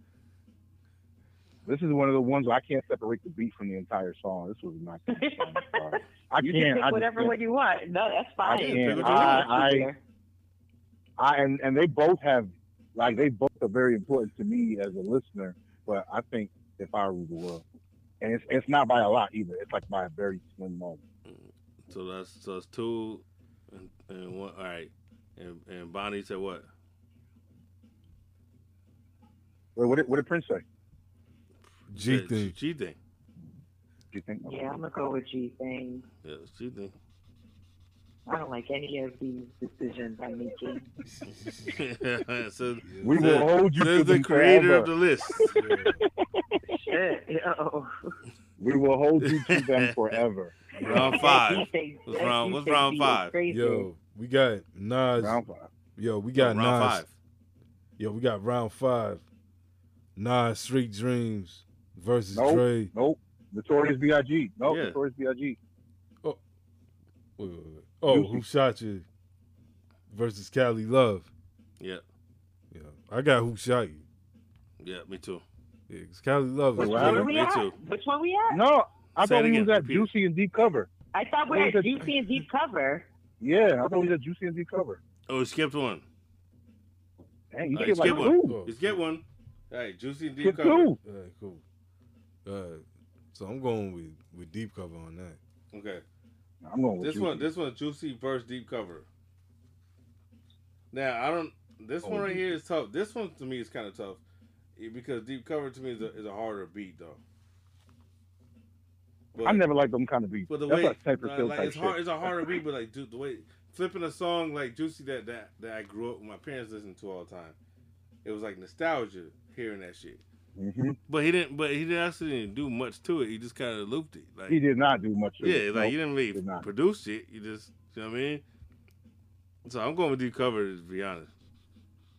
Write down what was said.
This is one of the ones where I can't separate the beat from the entire song. This was not. Sorry. I You can't. I can pick just whatever can't. one you want. No, that's fine. Uh, can't. I, I- I and and they both have like they both are very important to me as a listener. But I think if I rule the world, and it's it's not by a lot either. It's like by a very slim moment. So that's so it's two and, and one. All right. And, and Bonnie said what? Wait, what did, what did Prince say? G Said thing. G thing. Do you think? yeah, I'm gonna go with G thing. Yeah, it's G thing. I don't like any of these decisions I'm making. so, We said- will hold you to says the them creator forever. of the list. Shit. Oh. We will hold you to them forever. Round five. That G-Thing- What's that round- what's G-Thing round beat is five? Crazy. Yo, we got Nas. Round five. Yo, we got round Nas. five. Yo, we got round five. Nas Street Dreams versus Nope. Dre. Nope. Notorious B.I.G. Nope. Yeah. Notorious B.I.G. Wait, wait, wait. Oh, who shot you? Versus Cali Love. Yeah. Yeah, I got who shot you. Yeah, me too. Yeah, 'cause Cali Love is Wait, Which what? Wow. better. one are we Me at? too. Which one we at? No, I Say it thought we again, was at repeat it. Juicy and D cover. I thought we What were was at it? Juicy and Deep Cover. Yeah, I thought we was at Juicy and D cover. Oh, we skipped one. Dang, you All right, get like skip one. two. Oh, You skip one. All right, Juicy and Deep Skip Cover. two. All right, cool. All right, so I'm going with with deep cover on that. Okay. I'm going with This Juicy. one, this one, Juicy versus Deep Cover. Now, I don't. This one Oh, right Deep. here is tough. This one to me is kind of tough eh, because Deep Cover to me is a, is a harder beat, though. But, I never liked them kind of beats. but the That's way like Cypress nah, Hill like, type it's hard, shit. it's a harder beat, but like dude, the way flipping a song like Juicy that that that I grew up, my parents listened to all the time. It was like nostalgia hearing that shit. hmm But he didn't. But he didn't actually didn't do much to it. He just kind of looped it. Like He did not do much. of yeah, it. like Nope. you didn't really did not. produce it. You just you know what I mean. So I'm going with deep cover to be honest.